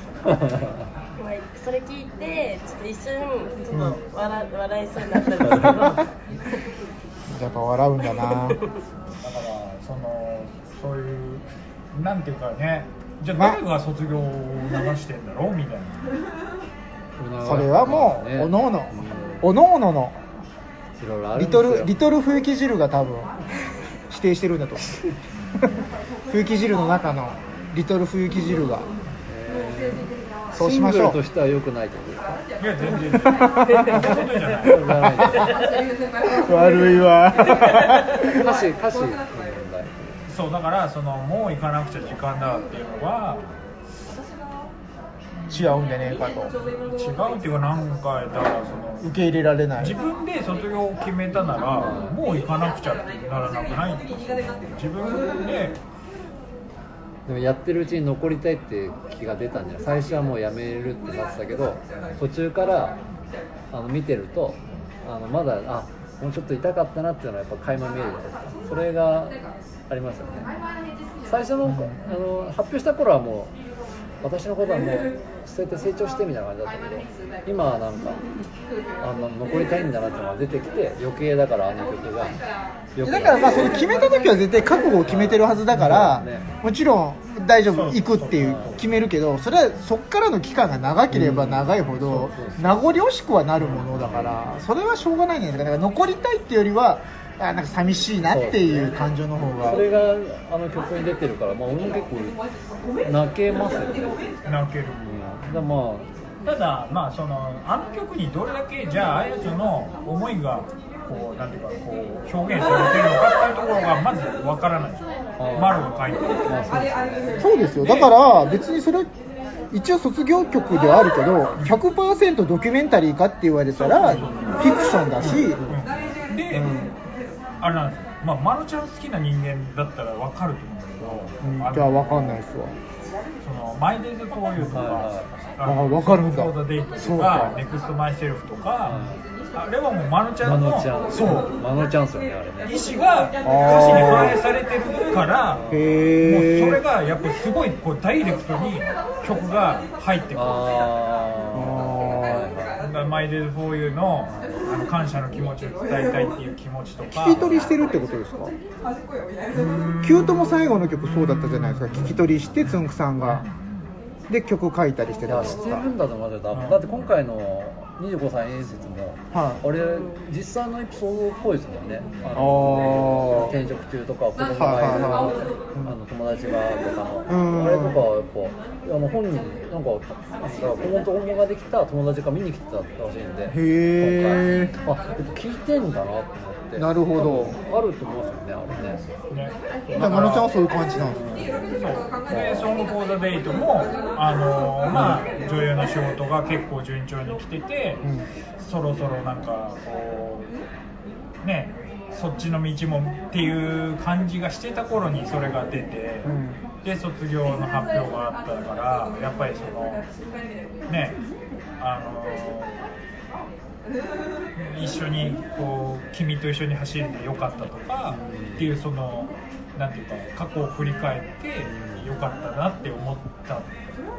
それ聞いてちょっと一瞬ちょっと笑,、笑いそうになっ たんですけどやっぱ笑うんだなだからそのそういうなんていうかねじゃまあ誰が卒業を流してんだろうみたいな。 それはもうおのおのおのおののいろいろあるんリですよトルリトル冬木汁が多分否規定してるんだと 冬木汁の中のリトル冬木 汁がそうしましシょうングルとしては良くないってことですか いや、全然。そんなことじゃない。悪い わ歌詞歌詞の問題そう、だから、その、もう行かなくちゃ時間だっていうのは。違うんじゃねえかと違うっていうか、なんか、だから、その。受け入れられない自分で卒業を決めたなら、もう行かなくちゃってならなくないんですよ自分で。でもやってるうちに残りたいって気が出たんじゃない最初はもうやめるってなってたけど途中からあの見てるとあのまだあもうちょっと痛かったなっていうのはやっぱ垣間見えるじゃないですかそれがありますよね最初のあの発表した頃はもう私のことはもうそうやって成長してみたいな感じだったけど今はなんかあの残りたいんだなっていうのが出てきて余計だからあの曲が良くなだるからまあそれ決めた時は絶対覚悟を決めてるはずだから、ねもちろん大丈夫そうそう行くっていう決めるけどそれはそっからの期間が長ければ長いほど名残惜しくはなるものだからそれはしょうがないんじゃないですかだから残りたいっていうよりはあなんか寂しいなっていう感情の方がそれがあの曲に出てるから、まあ、俺も結構泣けますよね、泣ける。うん、だまただまあそのあの曲にどれだけじゃああやつの思いがこうなんていうかこう表現されてるのかっていうところがまずわからないですよーマロが書いてるあ、まあ、そうですねそうですよだから別にそれ一応卒業曲ではあるけど100%ドキュメンタリーかって言われたらフィクションだし、うんで、あれなんですよまあマロちゃん好きな人間だったらわかると思うんだけど、うんじゃあ分かんないっすわそのマイデイズフォーユーとかはい、あーわかるんだソードデイトそとうかか、ネクストマイセルフとか、あれはもうマロちゃマんのノちゃん、そうマノちゃんですよね、あれ意ね、思が歌詞に反映されてるからもうそへーれがやっぱすごいこうダイレクトに曲が入ってくるあ「マイデ y フォーユーのあの感謝の気持ちを伝えたいっていう気持ちとか聞き取りしてるってことですかキュートも最後の曲そうだったじゃないですか聞き取りしてつんくさんがで曲書いたりしーていたんや、ですしてるかんだと思ってた、だって今回の25歳演説も、はい俺、実際のエピソードっぽいですもんね、ああのー転職中とか、子供はいがはいいる、はいあの友達がとかうんの、あれとかはやっぱ、いやもう本人、なんか、本当、応募ができた友達が見に来てたらしいんで、へー今回あ聞いてんだなと思って、なるほど多分あると思うんですよね、あれね。ねじゃあまのちゃんはそういう感じなんですねそうで「ソング・フォー・ザ・デイトも」あのまあ女優の仕事が結構順調に来てて、そろそろなんかこうねそっちの道もっていう感じがしてた頃にそれが出て、うんで卒業の発表があったからやっぱりそのねあの一緒にこう君と一緒に走れてよかったとかっていうそのなんていうか過去を振り返ってよかったなって思った